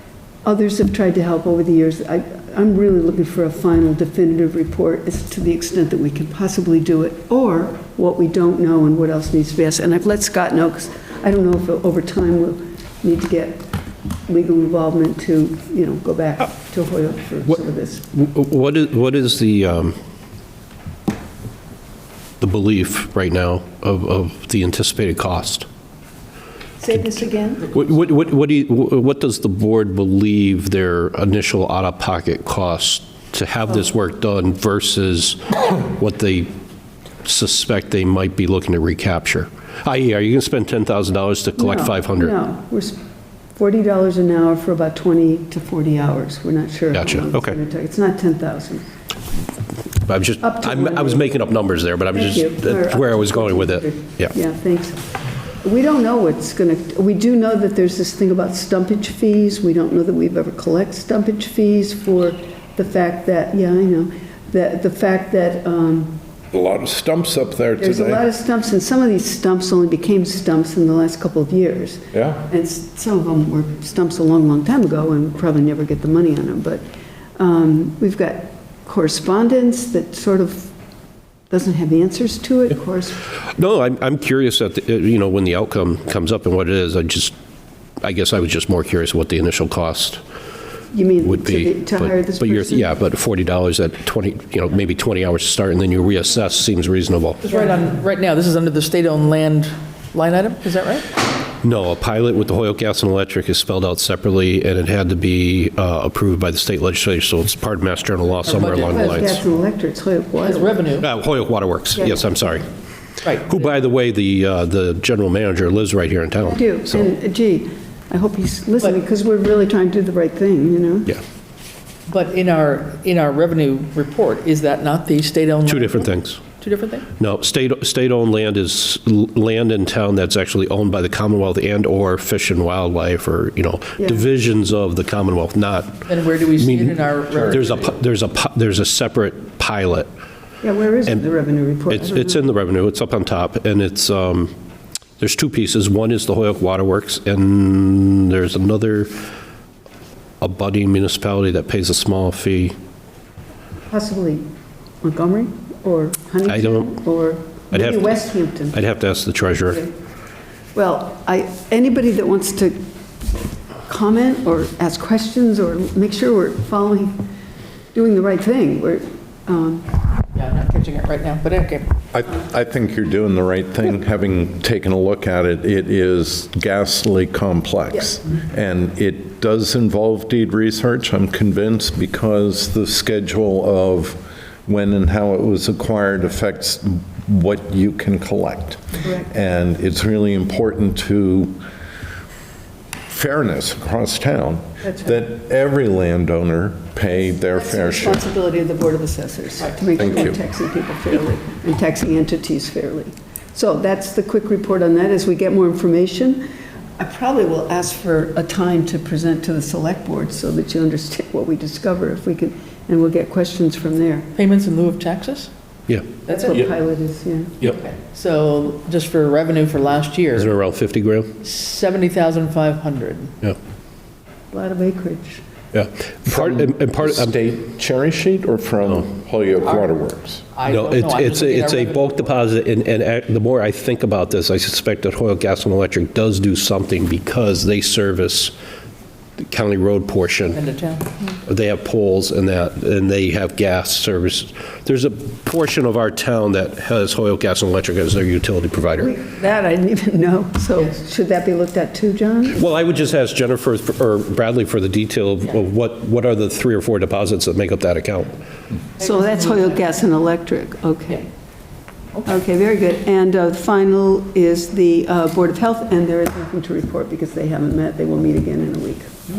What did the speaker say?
Others have tried to help over the years. I, I'm really looking for a final definitive report as to the extent that we can possibly do it, or what we don't know and what else needs to be asked. And I've let Scott know, because I don't know if over time we'll need to get legal involvement to, you know, go back to Hoyle for What- some of this. What is, what is the, um, the belief right now of, of the anticipated cost? Say this again? What, what, what what do you, what does the board believe their initial out-of-pocket cost to have this work done versus what they suspect they might be looking to recapture? I.e., are you going to spend $10,000 to collect No, 500? No, we're s- $40 an hour for about 20 to 40 hours. We're not sure. how Gotcha, long it's okay. gonna take. It's not 10,000. I'm just, Up to I'm- I was one. making up numbers there, but I'm Thank you. just, that's We're where I up was to going with it. 1400. Yeah. Yeah, thanks. We don't know what's going to, we do know that there's this thing about stumpage fees. We don't know that we've ever collected stumpage fees for the fact that, yeah, I know, that, the fact that, um, A lot of stumps up there There's a lot today. of stumps, and some of these stumps only became stumps in the last couple of years. Yeah. And s- some of them were stumps a long, long time ago, and we'll probably never get the money on them, but um, we've got correspondence that sort of doesn't have answers to it, of course. No, I'm, I'm curious that, uh, you know, when the outcome comes up and what it is, I just, I guess I was just more curious what the initial cost You mean would to be. the- to But- hire this But you're, person? yeah, but $40 at 20, you know, maybe 20 hours to start and then you reassess seems reasonable. Because right on, right now, this is under the state-owned land line item, is that right? No, a pilot with the Hoyok Gas and Electric is spelled out separately and it had to be uh, approved by the state legislature, so it's part of Mass General law somewhere budget. along Well, the lines. That's an electric, it's like, As what? revenue, Uh, Hoyok Waterworks, Yeah. yes, I'm sorry. right. Who, by the way, the, uh, the general manager lives right here in town. I do, so- and uh, gee, I hope he's listening, But- because we're really trying to do the right thing, you know? Yeah, But in our, in our revenue report, is that not the state-owned? two different things. Two different things? No, state, state-owned land is l- land in town that's actually owned by the Commonwealth and/or Fish and Wildlife, or, you know, Yeah. divisions of the Commonwealth, not, And where do we I see it mean, in our? there's a, pi- there's a, pi- there's a separate pilot. Yeah, where is it, And the revenue report? I It's, don't it's know. in the revenue, it's up on top, and it's, um, there's two pieces. One is the Hoyok Waterworks, and there's another abutting municipality that pays a small fee. Possibly Montgomery or Huntington don't- or I'd have maybe to- West Hampton. I'd have to ask the treasurer. Well, I, anybody that wants to comment or ask questions or make sure we're following, doing the right thing, we're, um, Yeah, I'm not catching it right now, but okay. I, I think you're doing the right thing, having taken a look at it. It is ghastly complex. And it does involve deed research, I'm convinced, because the schedule of when and how it was acquired affects what you can collect. Correct. And it's really important to fairness across town, That's right. that every landowner pay their that's the fair share. responsibility of the Board of Assessors, to make sure Thank we're you. taxing people fairly and taxing entities fairly. So that's the quick report on that. As we get more information, I probably will ask for a time to present to the Select Board so that you understand what we discover, if we can, and we'll get questions from there. Payments in lieu of taxes? Yeah, That's what Yeah. pilot is, yeah. yep. So just for revenue for last Isn't year, it around 50 grand? 70,500. Yeah, A lot of acreage. yeah. Part, From and and part, the I'm State cherry sheet or from Holyoke Waterworks? I No, don't know. it's, I'm just it's, looking at a- it's our a revenue. bulk deposit, and, and ac- the more I think about this, I suspect that Hoyle Gas and Electric does do something because they service the county road portion. End of town. They have poles and that, and they have gas service. There's a portion of our town that has Hoyle Gas and Electric as their utility provider. That I didn't even know, so should that be looked at too, John? Well, I would just ask Jennifer or Bradley for the detail of- of what, what are the three or four deposits that make up that account? So that's Hoyok Gas and Electric, okay. Okay, very good. And uh, final is the uh, Board of Health, and there is nothing to report because they haven't met. They will meet again in a week.